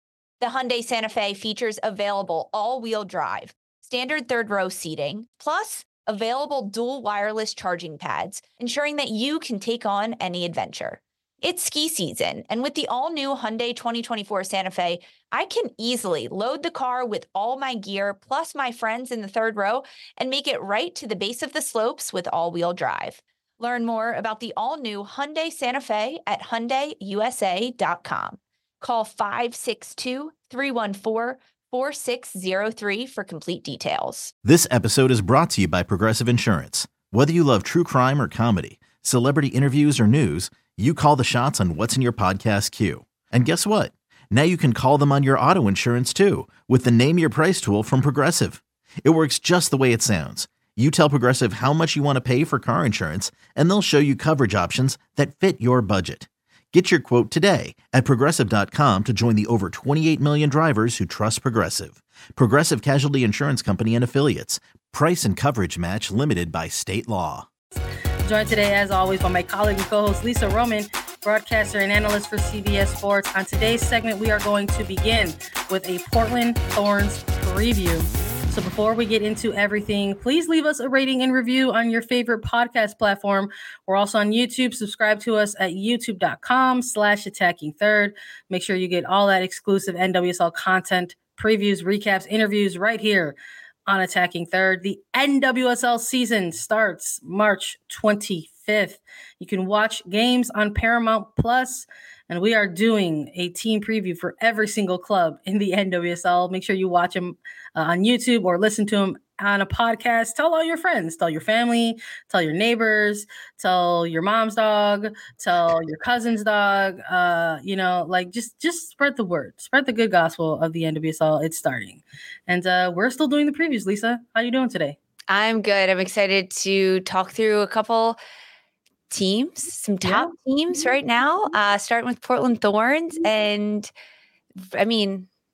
The Hyundai Santa Fe features available all wheel drive, standard third row seating, plus available dual wireless charging pads, ensuring that you can take on any adventure. It's ski season, and with the all new Hyundai 2024 Santa Fe, I can easily load the car with all my gear plus my friends in the third row and make it right to the base of the slopes with all wheel drive. Learn more about the all new Hyundai Santa Fe at HyundaiUSA.com. Call 562 314 4603 for complete details. This episode is brought to you by Progressive Insurance. Whether you love true crime or comedy, celebrity interviews or news, you call the shots on what's in your podcast queue. And guess what? Now you can call them on your auto insurance too with the Name Your Price tool from Progressive. It works just the way it sounds. You tell Progressive how much you want to pay for car insurance, and they'll show you coverage options that fit your budget. Get your quote today at progressive.com to join the over 28 million drivers who trust Progressive. Progressive Casualty Insurance Company and Affiliates. Price and coverage match limited by state law. Joined today, as always, by my colleague and co host Lisa Roman, broadcaster and analyst for CBS Sports. On today's segment, we are going to begin with a Portland Thorns preview. So before we get into everything, please leave us a rating and review on your favorite podcast platform. We're also on YouTube. Subscribe to us at youtube.com slash attacking third. Make sure you get all that exclusive NWSL content, previews, recaps, interviews right here on Attacking Third. The NWSL season starts March 25th. You can watch games on Paramount Plus and we are doing a team preview for every single club in the NWSL. Make sure you watch them uh, on YouTube or listen to them on a podcast. Tell all your friends, tell your family, tell your neighbors, tell your mom's dog, tell your cousin's dog. Uh, you know, like just just spread the word, spread the good gospel of the NWSL. It's starting, and uh, we're still doing the previews. Lisa, how you doing today? I'm good. I'm excited to talk through a couple teams, some top yeah. teams right now, uh, starting with Portland Thorns. Mm-hmm. And I mean,